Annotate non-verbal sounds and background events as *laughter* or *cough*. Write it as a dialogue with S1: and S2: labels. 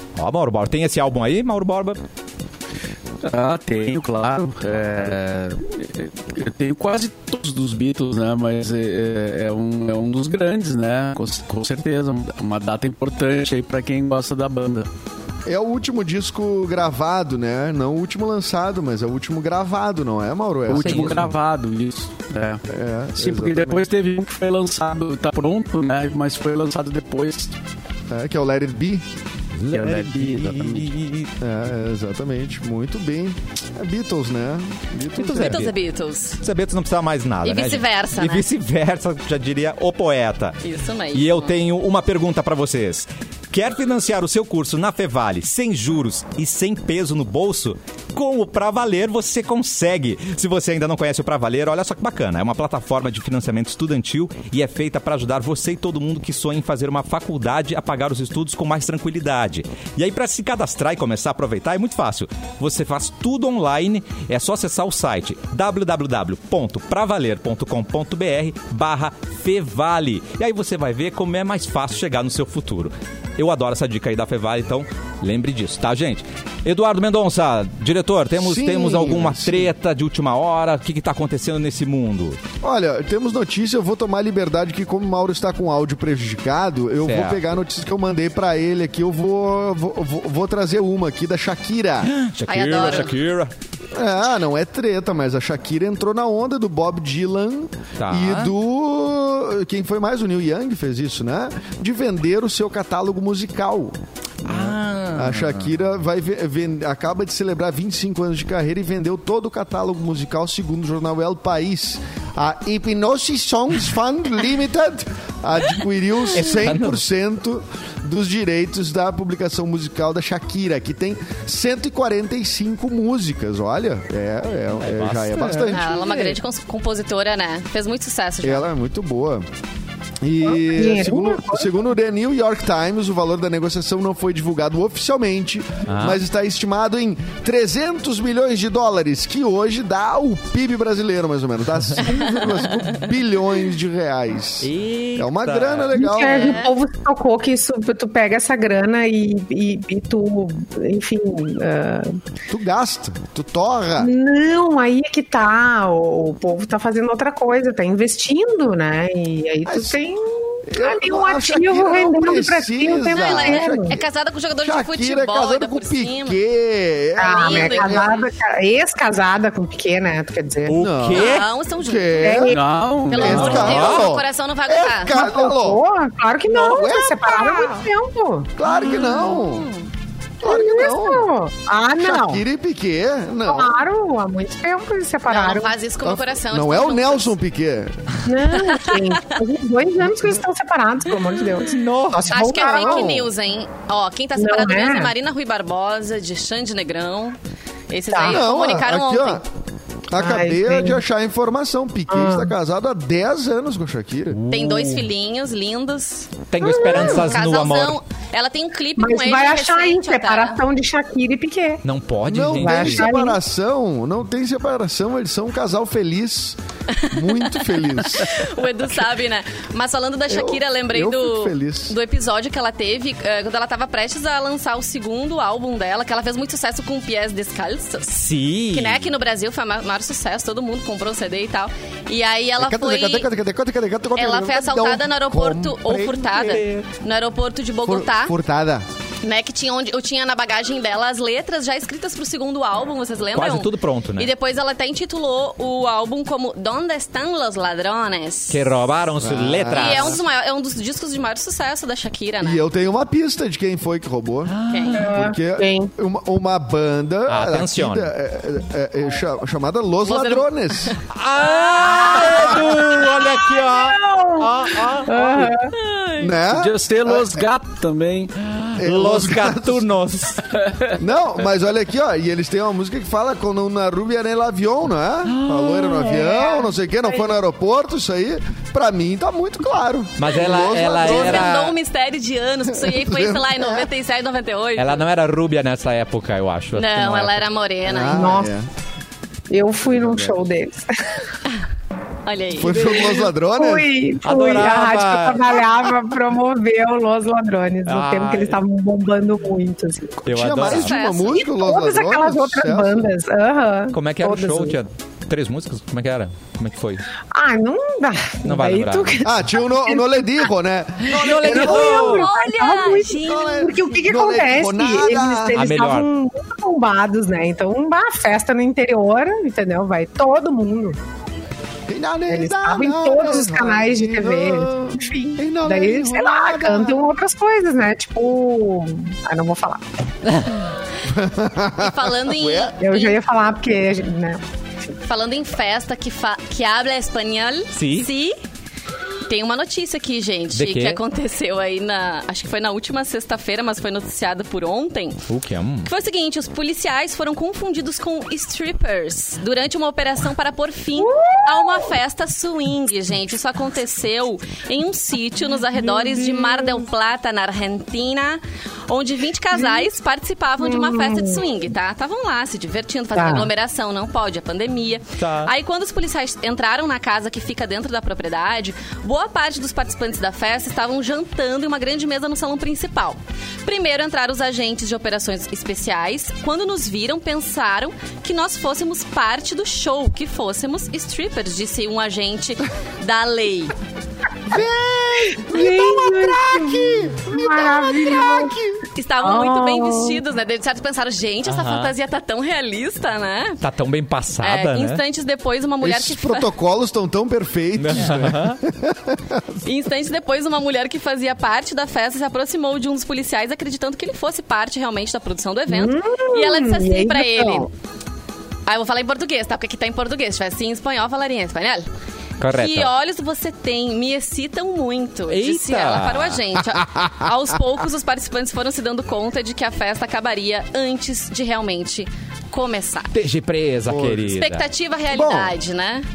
S1: Ó, Mauro Borba, tem esse álbum aí, Mauro Borba?
S2: Ah, tenho, claro. É, eu tenho quase todos dos Beatles, né? Mas é, é um, é um dos grandes, né? Com, com certeza. Uma data importante aí pra quem gosta da banda.
S3: É o último disco gravado, né? Não o último lançado, mas é o último gravado, não é, Mauro? É
S2: o
S3: assim
S2: último
S3: mesmo.
S2: gravado, isso. É.
S3: É,
S2: Sim, porque
S3: exatamente.
S2: depois teve um que foi lançado, tá pronto, né? Mas foi lançado depois.
S3: É, que é o Let It Be.
S2: Que é o Let It Be, exatamente.
S3: É, exatamente. Muito bem. É Beatles, né?
S1: Beatles é
S4: Beatles é
S1: Beatles.
S4: Beatles.
S1: Os Beatles não precisava mais nada,
S4: E
S1: né, gente?
S4: vice-versa,
S1: E
S4: né?
S1: vice-versa, já diria o poeta.
S4: Isso mesmo.
S1: E eu tenho uma pergunta pra vocês. Quer financiar o seu curso na Fevale sem juros e sem peso no bolso? Com o Pra Valer você consegue. Se você ainda não conhece o Pra Valer, olha só que bacana. É uma plataforma de financiamento estudantil e é feita pra ajudar você e todo mundo que sonha em fazer uma faculdade a pagar os estudos com mais tranquilidade. E aí pra se cadastrar e começar a aproveitar é muito fácil. Você faz tudo online, é só acessar o site www.pravaler.com.br barra Fevale. E aí você vai ver como é mais fácil chegar no seu futuro. Eu adoro essa dica aí da Fevale, então lembre disso, tá, gente? Eduardo Mendonça, diretor, temos,
S3: Sim,
S1: temos alguma
S3: sim.
S1: treta de última hora? O que, que tá acontecendo nesse mundo?
S3: Olha, temos notícia, eu vou tomar liberdade que como o Mauro está com áudio prejudicado, eu vou
S1: Certo.
S3: pegar a notícia que eu mandei pra ele aqui, eu vou, vou, vou- vou trazer uma aqui da Shakira.
S1: *gasps*
S4: Ai, adoro.
S1: Shakira.
S3: ah, não é treta, mas a Shakira entrou na onda do Bob Dylan
S1: Tá.
S3: e do... Quem foi mais? O Neil Young fez isso, né? De vender o seu catálogo musical. A Shakira vai ve- ven- acaba de celebrar 25 anos de carreira e vendeu todo o catálogo musical, segundo o jornal El País. A Hypnosis Songs Fund Limited adquiriu 100% dos direitos da publicação musical da Shakira, que tem 145 músicas. Olha, é, é- é- já é bastante.
S4: Ah, ela é uma grande cons- compositora, né? Fez muito sucesso já.
S3: Ela é muito boa. E
S5: dinheiro.
S3: segundo, segundo o The New York Times, o valor da negociação não foi divulgado oficialmente, mas está estimado em 300 milhões de dólares, que hoje dá o PIB brasileiro, mais ou menos. Dá 5,5 *laughs* bilhões de reais. É uma grana legal.
S5: Que
S3: né?
S5: O povo se tocou que isso, tu pega essa grana e, e, e tu, enfim. ah,
S3: Tu gasta, tu torra.
S5: Não, aí é que tá. O, o povo tá fazendo outra coisa, tá investindo, né? E aí tu
S3: Mas
S5: tem
S3: eu
S5: ali um
S3: não acho que
S5: ativo
S3: não
S5: rendendo pra ti o tempo
S3: precisa.
S4: Ela é,
S5: inteiro.
S4: é casada com jogador de futebol,
S3: Shakira é casada
S4: ainda
S3: com
S4: por cima.
S3: Piquet.
S5: Ah,
S4: lindo,
S5: é
S4: hein?
S5: casada, ca- ex-casada com Piquet, né? Tu quer dizer?
S1: O
S3: Não.
S1: quê?
S4: Não, são juntos.
S3: Piquet.
S2: Não,
S4: Pelo
S3: É,
S4: amor de
S3: cara.
S4: Deus, meu
S3: Não.
S4: coração não vai
S3: É,
S4: aguentar.
S3: cara.
S5: Pô, claro que não,
S3: Não,
S5: já
S3: epa!
S5: separaram há muito tempo.
S3: Claro que não.
S4: Hum.
S3: Claro que
S4: é
S3: não.
S5: Isso. Ah, não.
S3: Shakira e Piquet, não.
S4: Ah,
S5: Claro, há muito tempo eles
S4: Não,
S5: separaram.
S4: não faz isso com o meu coração. Tipo,
S3: Não
S4: então eles
S3: é o
S4: estão juntos.
S3: Nelson Piquet.
S5: Não, gente. Faz dois anos que eles estão separados, pelo amor de Deus.
S3: Tá
S1: Nossa.
S4: Acho que é
S5: Voltaram.
S4: fake news, hein? Ó, quem tá separado
S5: Não é?
S4: mesmo é Marina Rui Barbosa, de Xande Negrão. Esses
S5: Tá.
S4: aí
S3: Não,
S4: comunicaram
S3: aqui,
S4: ontem.
S3: ó. Acabei
S5: Ai, Ah. gente.
S3: de achar a informação. Piquet está casado há 10 anos com Shakira.
S4: Tá
S3: Uh.
S4: Tem dois filhinhos lindos. um
S1: Tenho esperanças no amor.
S4: Casalzão. Ela tem um clipe com
S5: Mas
S4: ele.
S5: vai achar aí,
S4: recente, tá? até.
S5: separação de Shakira e Piquet.
S1: Não pode,
S3: Não
S1: gente.
S3: tem
S5: vai achar
S3: separação, não tem separação, eles são um casal feliz, muito feliz.
S4: O Edu sabe, né? Mas falando da Shakira, lembrei
S3: eu
S4: do,
S3: fico feliz.
S4: do episódio que ela teve eh, quando ela tava prestes a lançar o segundo álbum dela, que ela fez muito sucesso com Pies Descalços.
S1: Sim.
S4: Que né, aqui no Brasil foi o ma- maior sucesso, todo mundo comprou o CD e tal. E aí *laughs* ela foi. Ela foi assaltada no aeroporto, ou furtada, no aeroporto de Bogotá,
S3: Furtada.
S4: né? Que tinha onde, eu tinha na bagagem dela as letras já escritas pro segundo álbum, vocês lembram?
S1: Quase tudo pronto, né?
S4: E depois ela até intitulou o álbum como Donde están los ladrones?
S1: Que roubaram
S3: Ah.
S1: suas letras.
S4: E é um, dos maiores- é um dos discos de maior sucesso da Shakira, né? é
S3: E eu tenho uma pista de quem foi que roubou.
S4: Quem?
S5: Ah,
S3: Porque
S5: Quem?
S3: uma, uma banda aqui
S1: Atencione.
S3: da- é- é- é cha- chamada Los
S4: Los
S5: *laughs*
S3: Ladrones.
S1: Ah, Edu, olha aqui, ó.
S3: né?
S2: Podia ser Los Gatos também.
S3: É,
S1: Los Gatunos.
S3: Não, mas olha aqui, ó. E eles têm uma música que fala quando na Rubia nem avião, não é? A loira
S5: Ah,
S3: no
S5: é.
S3: avião, não sei o quê, não foi no aeroporto, isso aí. Pra mim tá muito claro.
S1: Mas ela,
S3: Los
S1: ela
S3: Ladrones.
S4: Desvendou um
S1: era...
S4: mistério de anos que sonhei foi,
S3: *laughs*
S4: sei lá, em 97, 98.
S1: Ela não era rúbia nessa época, eu acho. Acho que
S4: Não, ela era morena.
S3: Ah,
S5: Nossa.
S3: é.
S5: Eu fui num show deles.
S4: Olha aí.
S3: Ah. Foi pro Los Ladrones?
S5: Fui, fui.
S1: Adorava.
S5: A rádio que eu trabalhava promoveu Los Ladrones, no
S1: Ai.
S5: tempo que eles estavam bombando muito, assim.
S1: Eu
S3: Tinha
S1: adorava.
S3: mais de uma
S4: Sucesso.
S3: música, é Los
S5: Todas
S3: Ladrones?
S5: aquelas outras
S3: Sucesso.
S5: bandas. aham.
S1: Como é que era
S5: Todas
S1: o show?
S5: as-
S1: Tinha três músicas? Como é que era? Como é que foi?
S5: Ah, não dá.
S1: Não vai
S5: Aí
S1: lembrar.
S5: tu-
S3: Ah, tinha o No, no Le Dijo,
S5: *laughs*
S3: né?
S1: Não,
S5: Eu tava muito-
S4: gente.
S5: Porque o que que
S3: Não
S5: acontece?
S3: levou nada.
S5: Eles
S1: A
S5: eles
S1: melhor.
S5: estavam muito bombados, né? Então, bah, festa no interior, entendeu? Vai todo mundo. Eles estavam em todos os canais de TV. Enfim. Daí, sei lá, cantam outras coisas, né? Tipo. Ah, não vou falar.
S4: E
S3: *laughs*
S4: falando em,
S3: Ué?
S5: Eu já ia falar porque, né?
S4: falando em festa que, fa que habla espanhol,
S1: Sim.
S4: tem uma notícia aqui, gente,
S1: De quê?
S4: que aconteceu aí na. Acho que foi na última sexta-feira, mas foi noticiado por ontem.
S1: O que é? Hum.
S4: Que Foi o seguinte, os policiais foram confundidos com strippers durante uma operação para pôr fim a uma festa swing, gente. Isso aconteceu em um sítio nos arredores de Mar del Plata, na Argentina, onde 20 casais participavam de uma festa de swing, tá? Estavam lá se divertindo, fazendo
S5: Tá.
S4: aglomeração, não pode, é pandemia.
S1: Tá.
S4: Aí quando os policiais entraram na casa que fica dentro da propriedade, boa parte dos participantes da festa estavam jantando em uma grande mesa no salão principal. Primeiro entraram os agentes de operações especiais. Quando nos viram, pensaram que nós fôssemos parte do show, que fôssemos strippers, disse um
S1: *laughs*
S4: agente da lei.
S5: Me dá uma traque! Maravilhoso!
S4: Estavam muito bem
S5: Oh.
S4: vestidos, né? De certo pensaram, gente, essa
S1: Aham.
S4: fantasia tá tão realista, né?
S1: Tá tão bem
S4: É,
S1: passada, né?
S4: Instantes depois, uma mulher
S3: Esses
S4: que fa-
S3: protocolos estão tão perfeitos.
S1: *laughs*
S4: E Instantes depois, uma mulher que fazia parte da festa se aproximou de um dos policiais, acreditando que ele fosse parte realmente da produção do evento. e ela disse
S5: Hum, e aí,
S4: assim pra ele.
S5: então?
S4: Ah, eu vou falar em português, tá? Porque aqui tá em português. Se tivesse em espanhol, eu falaria em espanhol.
S1: Correto.
S4: Que olhos você tem, me excitam muito, disse
S1: Eita!
S4: ela para o
S1: *laughs*
S4: agente. A- Aos poucos, os participantes foram se dando conta de que a festa acabaria antes de realmente começar.
S1: Esteja presa, querida.
S4: Expectativa, realidade, né?